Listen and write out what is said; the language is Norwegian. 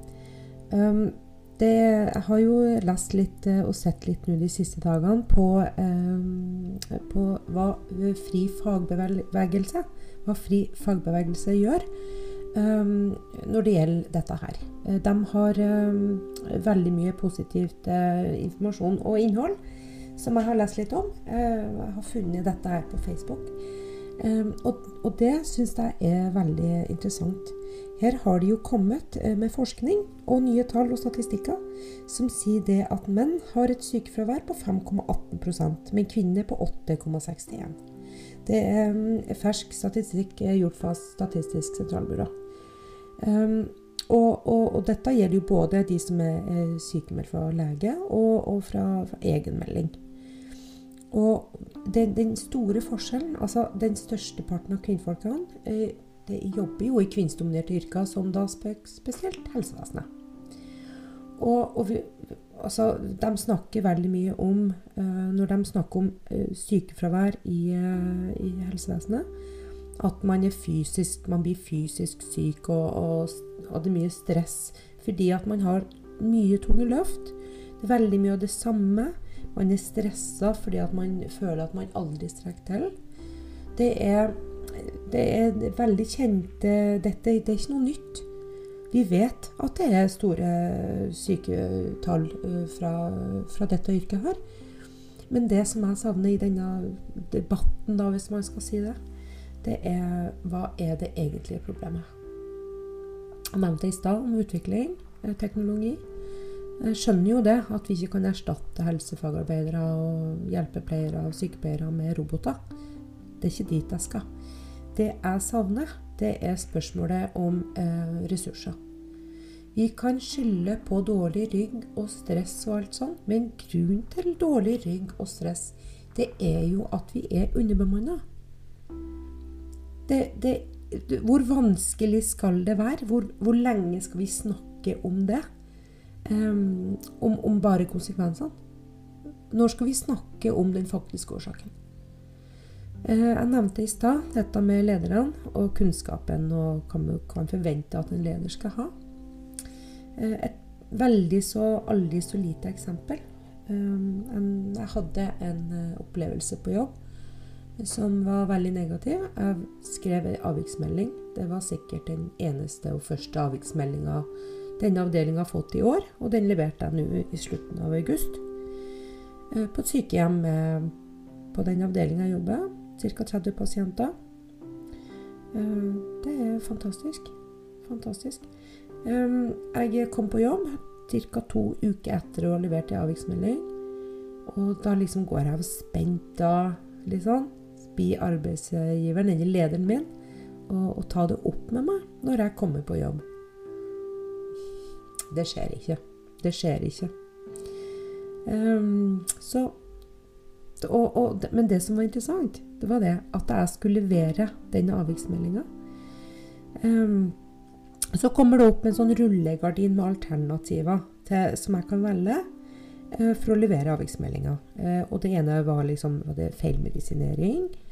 Um, det, jeg har jo lest litt eh, og sett litt nå de siste dagene på, eh, på hva fri fagbevegelse, hva fri fagbevegelse gjør um, når det gjelder dette her. Eh, de har um, veldig mye positivt informasjon og innhold som jeg har lest litt om. Uh, jeg har funnet dette her på Facebook. Um, og, og, det syns jeg er veldig interessant. Her har de jo kommet uh, med forskning og nye tall og statistikker som sier det at menn har et sykefravær på 5,18% men kvinner på 8,61 Det er um, fersk statistikk gjort fra Statistisk sentralbyrå. Um, og, og, og, dette gjelder jo både de som er, sykemeldt fra lege, og, og fra, fra, egenmelding. Og den, den, store forskjellen, altså den største parten av kvinnfolkene, eh, jobber jo i kvinnsdominerte yrker, som da spesielt helsevesenet. Og, og vi, altså, de snakker veldig mye om uh, Når de snakker om uh, sykefravær i, uh, i helsevesenet, at man fysisk, man blir fysisk syk, og, og, og, det er mye stress fordi at man har mye tunge løft. Det er veldig mye av det samme. Man er stressa fordi at man føler at man aldri strekker til. Det er, det er veldig kjente dette, det er ikke noe nytt. Vi vet at det er store syketall eh, fra, fra dette yrket her. Men det som jeg savner i denne debatten, da, hvis man skal si det, det er hva er det egentlige problemet? Jeg nevnte i stad om utvikling, eh, teknologi. Jeg skjønner jo det, at vi ikke kan erstatte helsefagarbeidere og hjelpepleiere og sykepleiere med roboter. Det er ikke dit jeg skal. Det jeg savner, det er spørsmålet om eh, ressurser. Vi kan skylde på dårlig rygg og stress og alt sånt, men grunnen til dårlig rygg og stress, det er jo at vi er underbemanna hvor vanskelig skal det være? Hvor, hvor, lenge skal vi snakke om det? Um, om, om, bare konsekvensene? Når skal vi snakke om den faktiske årsaken? Uh, jeg nevnte i stad dette med lederne og kunnskapen og hva man kan forvente at en leder skal ha. Uh, et veldig så aldri så lite eksempel. Um, jeg hadde en uh, opplevelse på jobb som var veldig negativ. Jeg skrev en avviksmelding. Det var sikkert den eneste og første avviksmeldinga denne avdelinga har fått i år, og den leverte jeg nå i slutten av august. Eh, på et sykehjem på den avdelinga jeg jobber, ca. 30 pasienter. Eh, det er fantastisk. Fantastisk. Eh, jeg kom på jobb ca. to uker etter å ha levert en avviksmelding. Og da liksom går jeg og spent da, liksom be arbeidsgiveren, eller lederen min, og ta det opp med meg når jeg kommer på jobb. Det skjer ikke. Det skjer ikke. Um, så og, og, Men det som var interessant, det var det at jeg skulle levere denne avviksmeldinga. Um, så kommer det opp en sånn rullegardin med alternativer til, som jeg kan velge uh, for å levere avviksmeldinga. Uh, og det ene var liksom var det feilmedisinering.